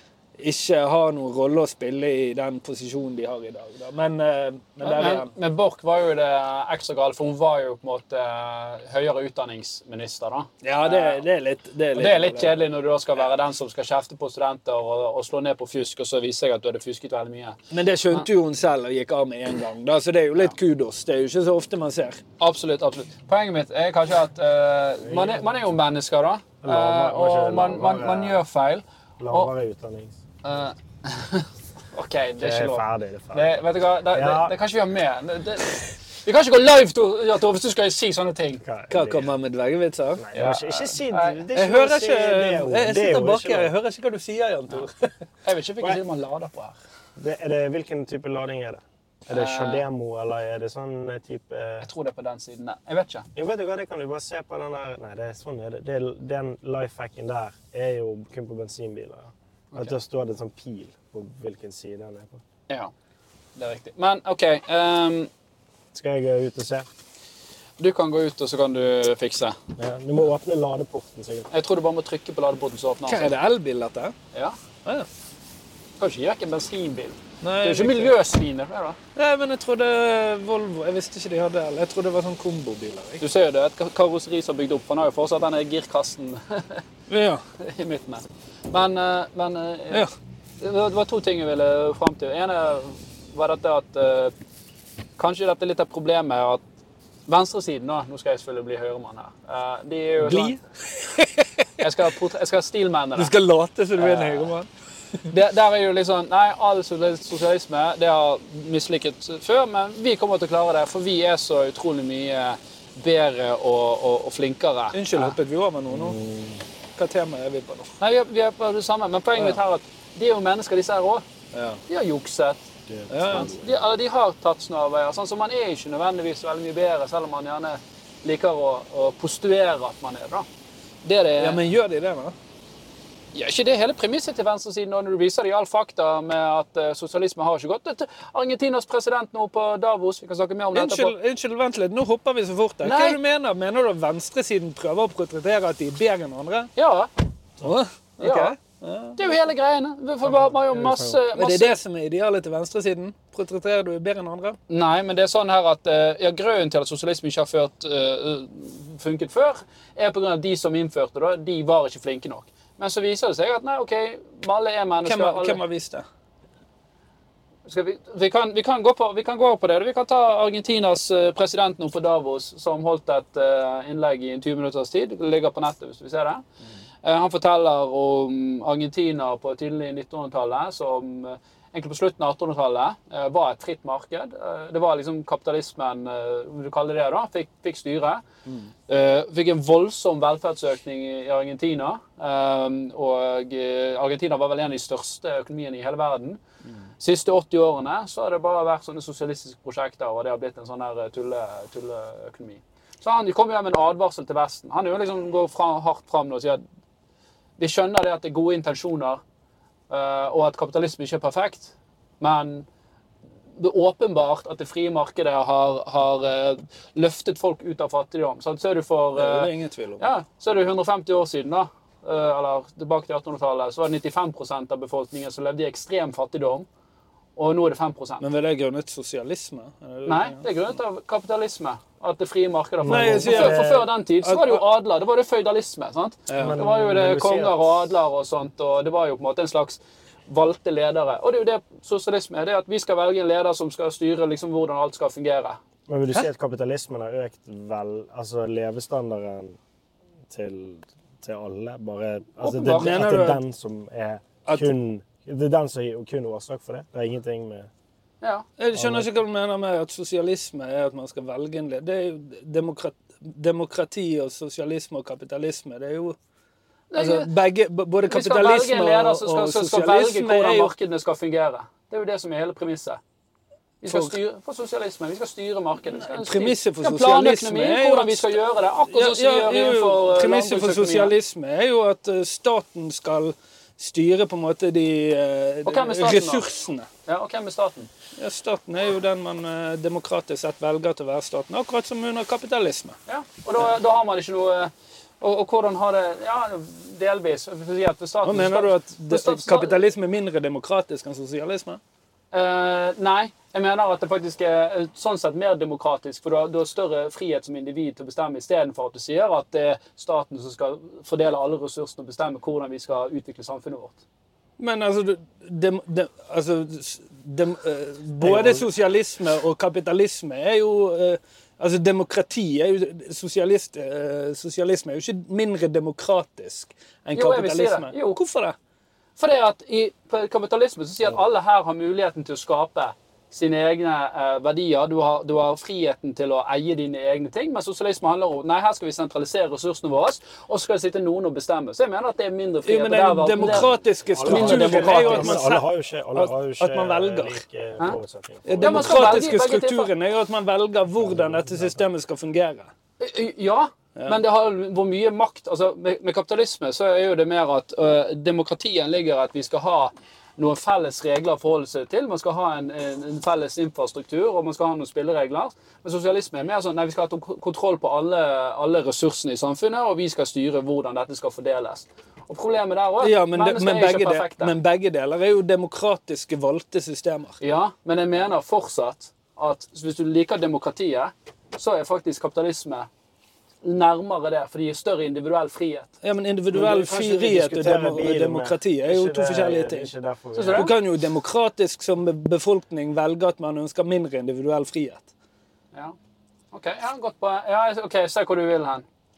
ikke har noen rolle å spille i den posisjonen de har i dag. Da. Men, eh, men der er Men, men Borch var jo det ekstra galt, for hun var jo på en måte eh, høyere utdanningsminister. da. Ja, det, det er litt det er Og Det er litt kjedelig når du da skal være den som skal kjefte på studenter og, og slå ned på fusk, og så viser jeg at du hadde fusket veldig mye. Men det skjønte jo hun selv og gikk av med en gang, da, så det er jo litt kudos. Det er jo ikke så ofte man ser. Absolutt. absolutt. Poenget mitt er kanskje at eh, man, er, man er jo mennesker, da. Lavere, Eh, kanskje og man, man, lavere- man gjør feil. Og, lavere utdanning. eh, OK, det Det er ikke er lov. ferdig. det er Det, ferdig. vet du hva, det, det, Ja. det kan ikke vi ha med. Det, det, vi kan ikke gå live, Tor, ja, Tor, hvis du skal si sånne ting. Hva kommer med dvergevitser? Nei, det var ikke, ikke si det. Nei, det er Jeg ikke lov hører å si ikke det Jeg, ordet. Det er sitter jo baki ikke her, jeg lov. hører ikke hva du sier, Jan Tor. Jeg vet ikke hvilken side man lader på her. Det, er det, hvilken type lading er det? Er Eh. det Shademo, eller er det sånn type eh, Jeg tror det er på den siden der. Jeg vet ikke. Jo, vet du hva, det kan du bare se på den der Nei, det er sånn er det. det er, den lifehacken der er jo kun på bensinbiler. Ja. At Da står det en sånn pil på hvilken side den er på. Ja, det er riktig. Men OK. ehm, Skal jeg eh, ut og se? du kan gå ut, og så kan du fikse. Ja, du må åpne ladeporten. sikkert. Jeg tror du bare må trykke på ladeporten, så åpner Hva den er seg. det, elbil, dette? Ja. Ah, ja. Kan ikke gi vekk en bensinbil. Nei, Det er jo ikke riktig. miljøsvin. det er det da. Nei, men jeg trodde Volvo Jeg visste ikke de hadde el. Jeg trodde det var sånn kombobiler. jeg. Du ser jo det, et karosseri som er bygd opp. for Han har jo fortsatt denne girkassen Ja, i midten her. Men, eh, men eh, ja. Det var det var to ting jeg ville fram til. Den ene var dette at eh, Kanskje dette er litt av problemet at venstresiden da, Nå skal jeg selvfølgelig bli høyremann her. eh, de er jo Bli? Sånn, jeg skal, portre- jeg skal stilmenne Du det. skal late som du er en høyremann. Der, der er jo liksom Nei, all sosialisme det har mislykket før, men vi kommer til å klare det, for vi er så utrolig mye bedre og, og, og flinkere. Eh, Unnskyld, hoppet vi over noe nå? Hva tema er vi på nå? Nei, vi er, vi er på det samme, men poenget mitt her er at de er jo mennesker, disse her òg. Ja. De har jukset. Ja. De, eller de har tatt snarveier. Sånn, så man er ikke nødvendigvis veldig mye bedre, selv om man gjerne liker å, å postuere at man er det. da. Det er det, ja, men gjør de det, da? Ja, ikke det hele premisset til venstresiden da, når du viser dem all fakta med at eh, sosialisme har ikke gått. Dette- Argentinas president nå på Davos, vi kan snakke mer om det etterpå. Unnskyld, unnskyld, vent litt. Nå hopper vi så fort. her. Hva Nei. er det du mener Mener du at venstresiden prøver å portrettere at de er bedre enn andre? Ja, Åh, ok. Ja. det er jo hele greiene. For vi har jo masse, Er det masse det som er idealet til venstresiden? Portretterer du bedre enn andre? Nei, men det er sånn her at eh, ja, grunnen til at sosialisme ikke har ført, eh, funket før, er pga. at de som innførte det, de var ikke flinke nok. Men så viser det seg at nei, OK, alle er mennesker. Hvem har, hvem alle, har vist det? skal vi, vi, kan, vi, kan gå på, vi kan gå på det. Vi kan ta Argentinas eh, president nå på Davos, som holdt et eh, innlegg i en 20 minutters tid. Det ligger på nettet, hvis du vil se det. Eh, han forteller om Argentina på tidlig 1900-tallet, som eh, egentlig på slutten av 1800-tallet eh, var et fritt marked. Eh, det var liksom kapitalismen, eh, om du kaller det det, da, fikk, fikk styre. Eh, fikk en voldsom velferdsøkning i i Argentina. eh, og eh, Argentina var vel en av de største økonomiene i hele verden. siste 80 årene så har det bare vært sånne sosialistiske prosjekter, og det har blitt en sånn her eh, tulle, tulleøkonomi. Så han kom jo med en advarsel til Vesten. Han er jo liksom går fra, hardt fram nå og sier at vi skjønner det at det er gode intensjoner, eh, og at kapitalisme ikke er perfekt, men det er åpenbart at det frie markedet har, har eh, løftet folk ut av fattigdom. Sant? Så er du for Det er eh, det ingen tvil om. ja, så er det 150 år siden, da. eh, Eller tilbake til 1800-tallet. Så var det 95 av befolkningen som levde i ekstrem fattigdom. Og nå er det 5 Men vel, det er grunnet sosialisme? Er det det du Nei, mener? det er grunnet av kapitalisme. At det frie markedet har Nei, jeg fått for, sier- før- for før den tid så var det jo adler. Det var det føydalisme. sant? Ja. Det var jo det Men du sier konger at- og adler og sånt, og det var jo på en måte en slags valgte ledere. Og det er jo det sosialisme er. Det er at vi skal velge en leder som skal styre liksom hvordan alt skal fungere. Men vil du si at kapitalismen har økt vel, altså levestandarden til, til alle? Bare, altså, det, Åpenbart. at Mener det du er at- den som er At- kun Det er den som er kun årsak for det? Det er ingenting med Ja. Jeg skjønner ikke hva du mener med at sosialisme er at man skal velge en leder. Det er jo demokrati, demokrati og sosialisme og kapitalisme. Det er jo altså, begge, b- både Vi skal velge kapitalisme en og, leder og som skal, som skal velge sosialisme er hvordan jo markedene skal fungere. Det er jo det som er hele premisset. Vi skal For- styre for sosialisme. Vi skal styre markedet. Vi skal styre- Premisset for vi skal planøkonomi, sosialisme er jo Hvordan at- vi skal gjøre det. Akkurat som Ja, vi gjør ja, jo, jo. innenfor eh, Premisset for landbruksøkonomien. sosialisme er jo at eh, staten skal styre på en måte de eh, Og hvem er staten da? ressursene. Ja, og hvem er staten? Ja, staten er jo den man eh, demokratisk sett velger til å være staten, akkurat som under kapitalisme. Ja. Og da, da har man ikke noe og, og hvordan har det Ja, delvis. Jeg vil si at for Hva staten, mener du at de, for staten- kapitalisme er mindre demokratisk enn sosialisme? Eh, nei, jeg mener at det faktisk er eh, sånn sett mer demokratisk, for du har, du har større frihet som individ til å bestemme, istedenfor at du sier at det er staten som skal fordele alle ressursene og bestemme hvordan vi skal utvikle samfunnet vårt. Men altså, du- dem, dem, altså s- dem, eh, Både sosialisme og kapitalisme er jo eh, Altså, demokrati er jo sosialist, eh, Sosialisme er jo ikke mindre demokratisk enn Jo, jeg vil si det. kapitalisme. Jo. Hvorfor det? For det at i på kapitalismen så sier at alle her har muligheten til å skape sine egne eh, verdier. Du har, du har friheten til å eie dine egne ting. Men sosialisme handler om nei, her skal vi sentralisere ressursene våre, og så skal det sitte noen og bestemme. Så jeg mener at det er mindre Jo, frihet. men og der den var- der- demokratiske har- strukturen er jo at Men alle man har selv jo ikke, alle har jo ikke at man velger. like forutsetninger. Den Ja, man skal velge- demokratiske velge tilfelle. strukturen er jo at man velger hvordan dette systemet skal fungere. Eh, Ja, men det har hvor mye makt altså Med, med kapitalisme så er jo det mer at ø, demokratien ligger at vi skal ha noen felles regler å forholde seg til. Man skal ha en, en, en felles infrastruktur og man skal ha noen spilleregler. Men sosialisme er mer sånn nei, vi skal ha to- kontroll på alle, alle ressursene i samfunnet, og vi skal styre hvordan dette skal fordeles. Og problemet der òg Ja, men, de- mennesker men, er begge ikke de, perfekte. men begge deler er jo demokratiske valgte systemer. Ja, men jeg mener fortsatt at hvis du liker demokratiet, så er faktisk kapitalisme nærmere det, for de gir større individuell frihet. Ja, men Men individuell du kan ikke frihet og diskutere demo- og bilen, demokrati er jo ikke to det- forskjellige det er ting. ikke derfor vi- Synes du det? Du kan jo demokratisk som befolkning velge at man ønsker mindre individuell frihet. Ja. OK, ja, godt på. Ja, jeg- ok, jeg ser hvor du vil hen.